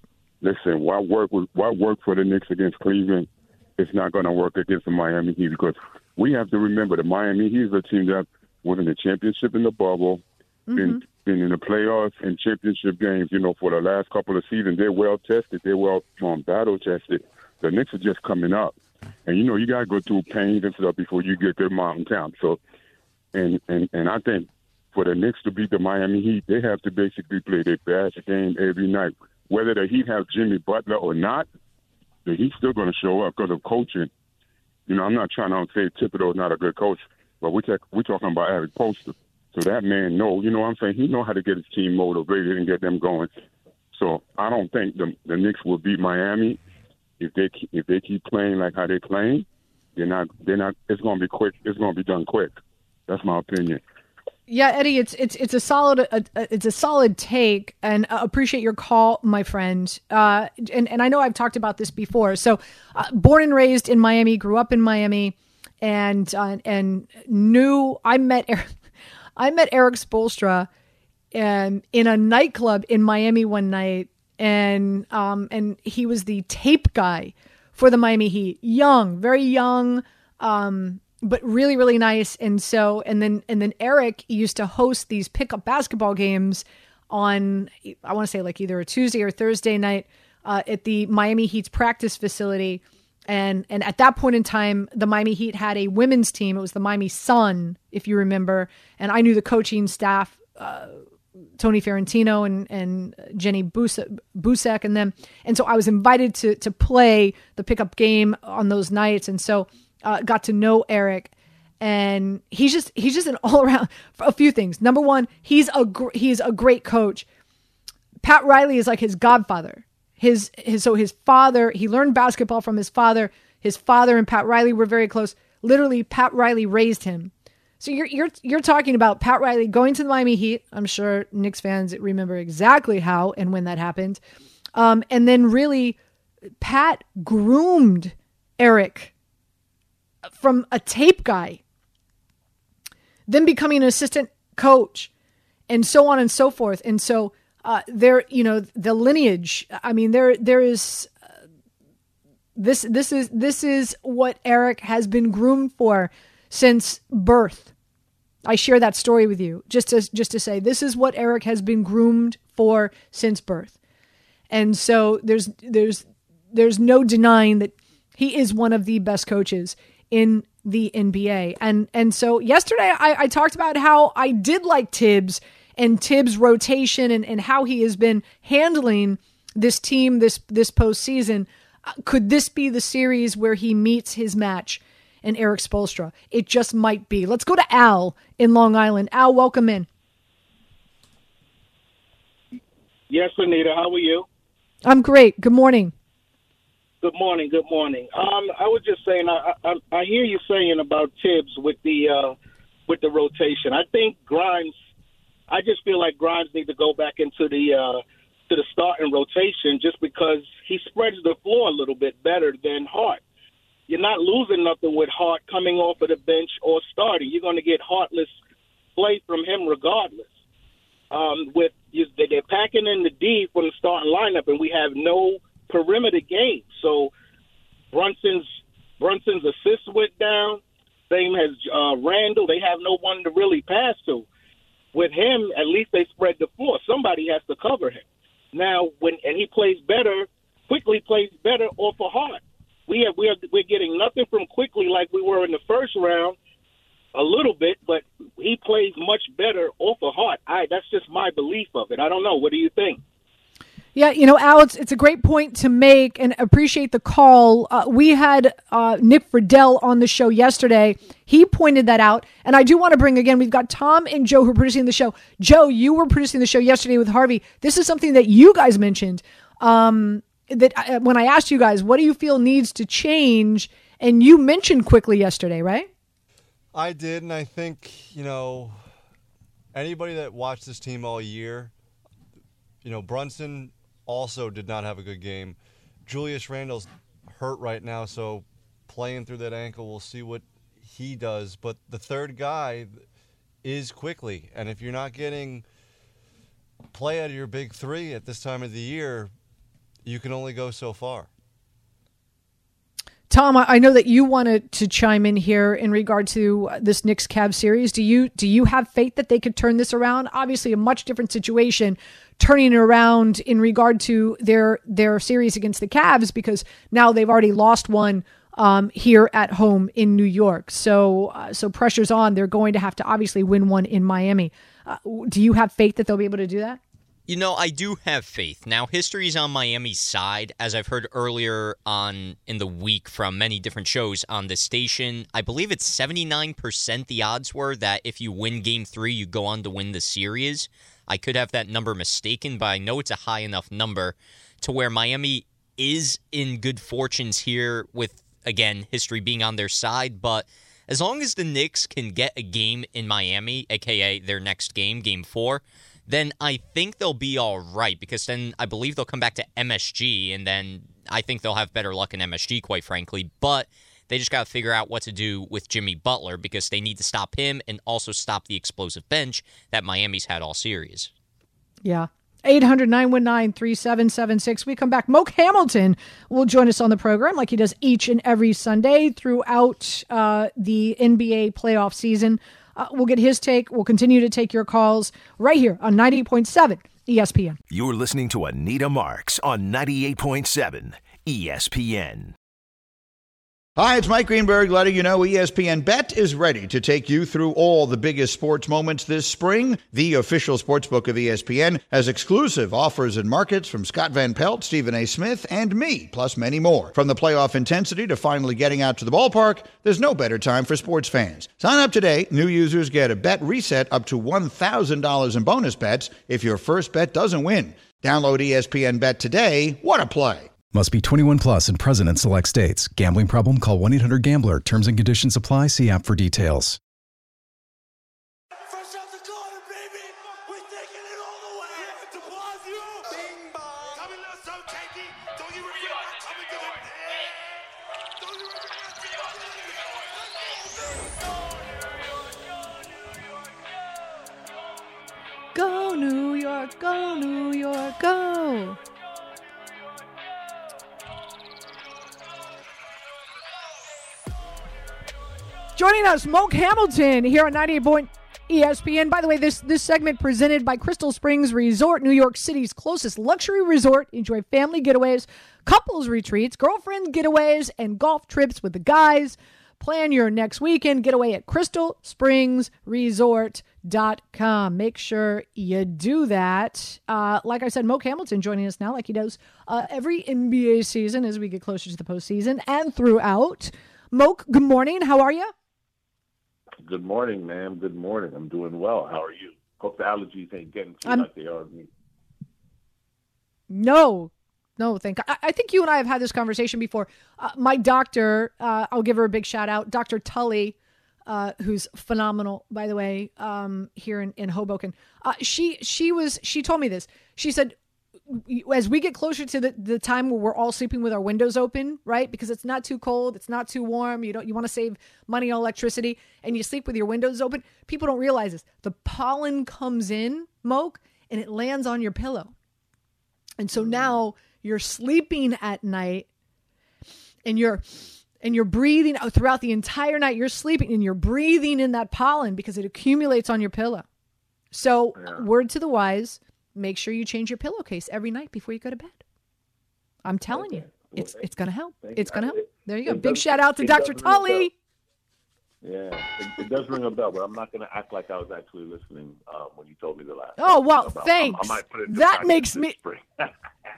listen, why work with why work for the Knicks against Cleveland? It's not going to work against the Miami Heat because we have to remember the Miami Heat is a team that won the championship in the bubble, mm-hmm. been been in the playoffs and championship games. You know, for the last couple of seasons, they're well tested. They're well um, battle tested. The Knicks are just coming up, and you know you got to go through pain and stuff before you get to mountain town. So, and and and I think for the Knicks to beat the Miami Heat, they have to basically play their best game every night whether the Heat have Jimmy Butler or not, the Heat's still going to show up because of coaching. You know, I'm not trying to say Thibodeau is not a good coach. but we talk, we're talking about Eric Spoelstra. So that man know, you know what I'm saying? He know how to get his team motivated and get them going. So I don't think the the Knicks will beat Miami if they if they keep playing like how they're playing. They're not. They're not. It's going to be quick. It's going to be done quick. That's my opinion. Yeah, Eddie, it's it's it's a solid it's a solid take, and uh, appreciate your call, my friend. Uh, and and I know I've talked about this before. So, uh, born and raised in Miami, grew up in Miami, and uh, and knew I met Eric, I met Eric Spoelstra, and in a nightclub in Miami one night, and um and he was the tape guy for the Miami Heat, young, very young. Um, but really really nice. And so and then and then eric used to host these pickup basketball games on i want to say like either a tuesday or thursday night uh, at the miami heat's practice facility. And and at that point in time the miami heat had a women's team. It was the miami sun if you remember. And i knew the coaching staff uh, Tony Ferrantino and and Jenny Boucek and them, and so I was invited to to play the pickup game on those nights, and so uh, got to know Eric, and he's just he's just an all around. A few things. Number one, he's a gr- he's a great coach. Pat Riley is like his godfather. His his so his father he learned basketball from his father. His father and Pat Riley were very close. Literally, Pat Riley raised him. So you're you're you're talking about Pat Riley going to the Miami Heat. I'm sure Knicks fans remember exactly how and when that happened. Um, and then really, Pat groomed Eric from a tape guy, then becoming an assistant coach, and so on and so forth. And so uh, there, you know, the lineage. I mean, there there is uh, this this is this is what Eric has been groomed for since birth. I share that story with you just to just to say this is what Eric has been groomed for since birth. And so there's there's there's no denying that he is one of the best coaches in the NBA. And and so yesterday I, I talked about how I did like Thibs and Thibs rotation and, and how he has been handling this team this this postseason. Uh, could this be the series where he meets his match? and Eric Spoelstra. It just might be. Let's go to Al in Long Island. Al, welcome in. Yes, Anita. How are you? I'm great. Good morning. Good morning. Good morning. Um, I was just saying, I, I, I hear you saying about Thibs with the uh, with the rotation. I think Grimes. I just feel like Grimes need to go back into the uh, to the starting rotation just because he spreads the floor a little bit better than Hart you're not losing nothing with Hart coming off of the bench or starting. You're going to get heartless play from him regardless. Um, with you, they're packing in the D from the starting lineup, and we have no perimeter game. So Brunson's Brunson's assist went down. Same as uh, Randle. They have no one to really pass to. With him, at least they spread the floor. Somebody has to cover him. Now, when and he plays better, Quickley plays better off of Hart we have we are we're getting nothing from Quickley like we were in the first round, a little bit, but he plays much better off of Hart. I that's just my belief of it. I don't know. What do you think? Yeah, you know, Al, it's, a great point to make and appreciate the call. Uh, we had uh, Nick Friedell on the show yesterday. He pointed that out. And I do want to bring again, we've got Tom and Joe who are producing the show. Joe, you were producing the show yesterday with Harvey. This is something that you guys mentioned. Um, that uh, when I asked you guys, what do you feel needs to change? And you mentioned Quickley yesterday, right? I did, and I think you know anybody that watched this team all year, you know Brunson also did not have a good game. Julius Randle's hurt right now, so playing through that ankle, we'll see what he does. But the third guy is Quickley, and if you're not getting play out of your big three at this time of the year, you can only go so far. Tom, I know that you wanted to chime in here in regard to this Knicks Cavs series. Do you do you have faith that they could turn this around? Obviously, a much different situation, turning it around in regard to their their series against the Cavs because now they've already lost one um, here at home in New York. So uh, so pressure's on. They're going to have to obviously win one in Miami. Uh, do you have faith that they'll be able to do that? You know, I do have faith. Now, history's on Miami's side, as I've heard earlier on in the week from many different shows on this station. I believe it's 79% the odds were that if you win game three, you go on to win the series. I could have that number mistaken, but I know it's a high enough number to where Miami is in good fortunes here with, again, history being on their side. But as long as the Knicks can get a game in Miami, aka their next game, game four, then I think they'll be all right because then I believe they'll come back to MSG and then I think they'll have better luck in MSG, quite frankly. But they just got to figure out what to do with Jimmy Butler because they need to stop him and also stop the explosive bench that Miami's had all series. Yeah. 800 919 3776. We come back. Moke Hamilton will join us on the program like he does each and every Sunday throughout uh, the NBA playoff season. Uh, we'll get his take. We'll continue to take your calls right here on 98.7 ESPN. You're listening to Anita Marks on 98.7 ESPN. Hi, it's Mike Greenberg letting you know ESPN Bet is ready to take you through all the biggest sports moments this spring. The official sportsbook of ESPN has exclusive offers and markets from Scott Van Pelt, Stephen A. Smith, and me, plus many more. From the playoff intensity to finally getting out to the ballpark, there's no better time for sports fans. Sign up today. New users get a bet reset up to $1,000 in bonus bets if your first bet doesn't win. Download ESPN Bet today. What a play! Must be 21 plus and present in select states. Gambling problem? Call 1 800 GAMBLER. Terms and conditions apply. See app for details. Us, Moke Hamilton here on 98 point ESPN. By the way, this this segment presented by Crystal Springs Resort, New York City's closest luxury resort. Enjoy family getaways, couples retreats, girlfriend getaways, and golf trips with the guys. Plan your next weekend getaway at crystalspringsresort.com. Make sure you do that. Uh, like I said, Moke Hamilton joining us now, like he does uh, every NBA season as we get closer to the postseason and throughout. Moke, good morning. How are you? Good morning, ma'am. Good morning. I'm doing well. How are you? Hope the allergies ain't getting to you like they are me. No, no, thank I, I think you and I have had this conversation before. Uh, my doctor, uh, I'll give her a big shout out, Dr. Tully, uh, who's phenomenal, by the way, um, here in, in Hoboken. Uh, she she was she told me this. She said, as we get closer to the, the time where we're all sleeping with our windows open, right? Because it's not too cold, it's not too warm. You don't you want to save money on electricity, and you sleep with your windows open. People don't realize this. The pollen comes in, moke, and it lands on your pillow. And so mm. now you're sleeping at night and you're and you're breathing oh, throughout the entire night you're sleeping and you're breathing in that pollen because it accumulates on your pillow. So, word to the wise, make sure you change your pillowcase every night before you go to bed. I'm telling you, it's it's going to help. It's going to help. There you go. Big shout out to Dr. does ring a bell. Tully. Yeah, it, it does ring a bell, but I'm not going to act like I was actually listening um, when you told me the last. Oh, well, About- thanks. I, I might put it That makes me-